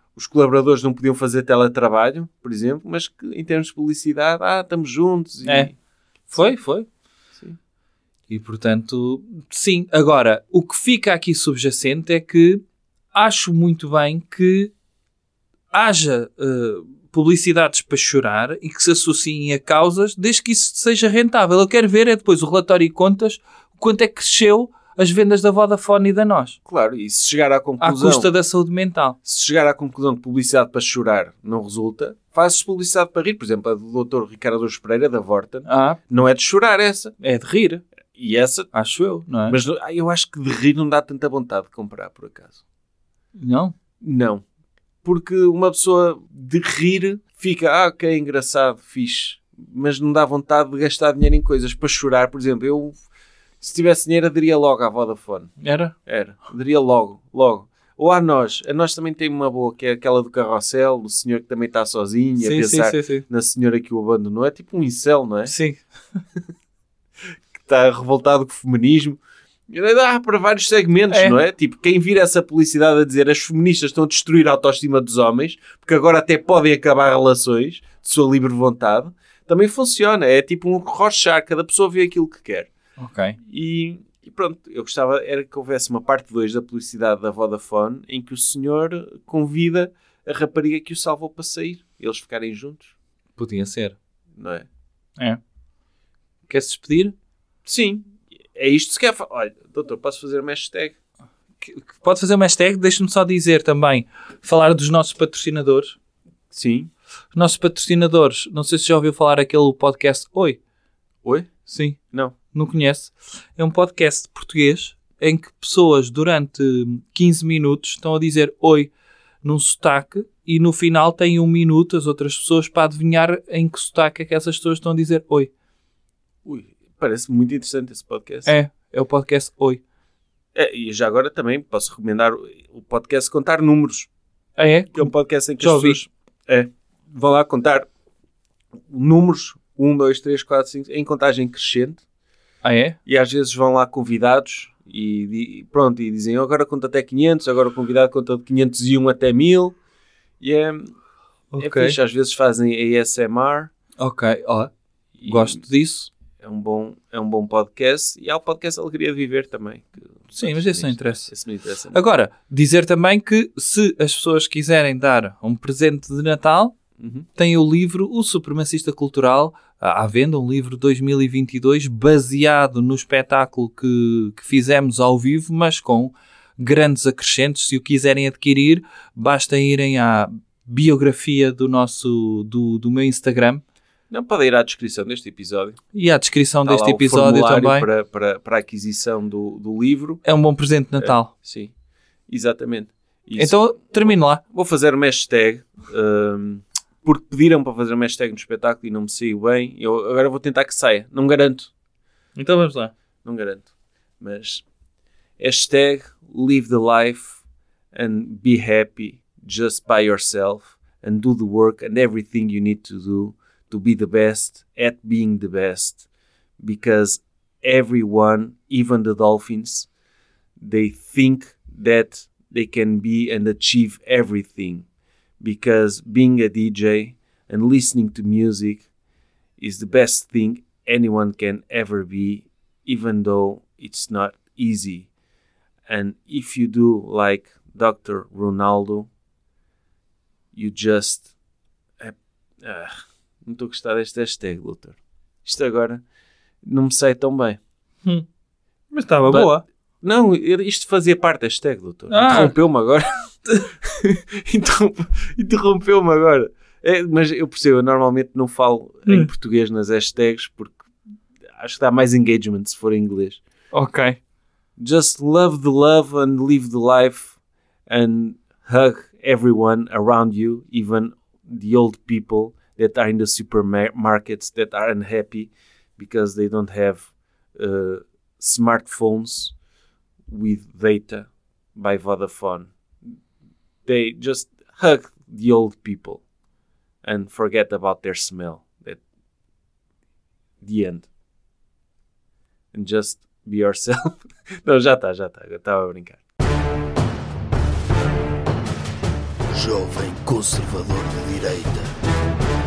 os colaboradores não podiam fazer teletrabalho, por exemplo, mas que em termos de publicidade, ah, estamos juntos. E... É. Foi, foi. Sim. E portanto, sim. Agora, o que fica aqui subjacente é que acho muito bem que haja eh, publicidades para chorar e que se associem a causas, desde que isso seja rentável. Eu quero ver é depois o relatório e contas, quanto é que cresceu as vendas da Vodafone e da Nós, Claro, e se chegar à à conclusão... custa da saúde mental. se chegar à conclusão que publicidade para chorar não resulta, fazes publicidade para rir. Por exemplo, a do Dr. Ricardo Douros Pereira, da Vorta, Ah, não é de chorar essa. é de rir, E essa... acho eu, não é? Mas não- ah, eu acho que de rir não dá tanta vontade de comprar, por acaso. Não? Não. Porque uma pessoa de rir fica, ah, ok, engraçado, fixe. Mas não dá vontade de gastar dinheiro em coisas. Para chorar, por exemplo, eu... Se tivesse dinheiro, aderia logo à Vodafone. Era? Era. Diria logo, logo. Ou a nós. A nós também tem uma boa, que é aquela do carrossel, do senhor que também está sozinho, a pensar sim, sim. na senhora que o abandonou. É tipo um incel, não é? Sim, Que está revoltado com o feminismo. E Dá para vários segmentos, É. não é? Tipo, quem vira essa publicidade a dizer as feministas estão a destruir a autoestima dos homens, porque agora até podem acabar relações de sua livre vontade, também funciona. É tipo um rochar, cada pessoa vê aquilo que quer. ok. E, e pronto, eu gostava era que houvesse uma parte 2 da publicidade da Vodafone em que o senhor convida a rapariga que o salvou para sair, eles ficarem juntos, Podia ser. não é? Quer-se despedir? Sim, é isto que se quer. fa- Olha, doutor, posso fazer uma hashtag? que- que pode fazer uma hashtag, deixe-me só dizer também, falar dos nossos patrocinadores. Sim. Os nossos patrocinadores, não sei se já ouviu falar aquele podcast Oi. Oi? Sim. Não. Não conhece? É um podcast português em que pessoas durante hum, 15 minutos estão a dizer Oi num sotaque e no final têm um minuto as outras pessoas para adivinhar em que sotaque é que essas pessoas estão a dizer Oi. Ui, parece muito interessante esse podcast. É, é o podcast Oi. É, e já agora também posso recomendar o- o podcast Contar Números, Ah, é? que é um podcast em que Já as ouvi. pessoas é, vão lá um, contar números 1, 2, 3, 4, 5, em contagem crescente. Ah, é? e às vezes vão lá convidados e, di- pronto, e dizem "Eu agora conta até 500, agora o convidado conta de 501 até 1000 e é, é fixe, às vezes fazem ASMR Ok, ó, e gosto disso. é um, bom, é um bom podcast e há o podcast Alegria de Viver também. que- Sim, mas esse não interessa. Esse não interessa muito. Agora, dizer também que se as pessoas quiserem dar um presente de Natal, Uhum. tem o livro O Supremacista Cultural à à venda, um livro 2022 baseado no espetáculo que, que fizemos ao vivo, mas com grandes acrescentos. Se o quiserem adquirir, basta irem à biografia do nosso do, do meu Instagram Não podem ir à descrição deste episódio. e à descrição Está deste Tá lá o episódio formulário também. Para, para, para a aquisição do, do livro. É um bom presente de Natal. Sim, exatamente. É, Isso. Então termino lá. Vou fazer uma hashtag. hum, porque pediram para fazer uma hashtag no espetáculo e não me saiu bem. Eu agora vou tentar que saia. Não garanto. Então vamos lá. Não garanto. Mas hashtag live the life and be happy just by yourself and do the work and everything you need to do to be the best at being the best because everyone even the dolphins they think that they can be and achieve everything because being a DJ and listening to music is the best thing anyone can ever be, even though it's not easy. And if you do like Dr. Ronaldo, you just. é- ah, não estou a gostar deste hashtag, Luther. Isto agora não me sai tão bem. Mas estava But- boa. Não, eu- isto fazia parte da hashtag, doutor. Ah. Interrompeu-me agora. Então, Interrompeu-me agora. É, mas eu percebo, eu normalmente não falo em Hum. português nas hashtags porque acho que dá mais engagement se for em inglês. Ok. Just love the love and live the life and hug everyone around you, even the old people that are in the supermarkets that are unhappy because they don't have uh, smartphones with data by Vodafone. They just hug the old people and forget about their smell. That the end. And just be yourself. Não, já está, já está. Eu estava a brincar. Jovem Conservador de Direita.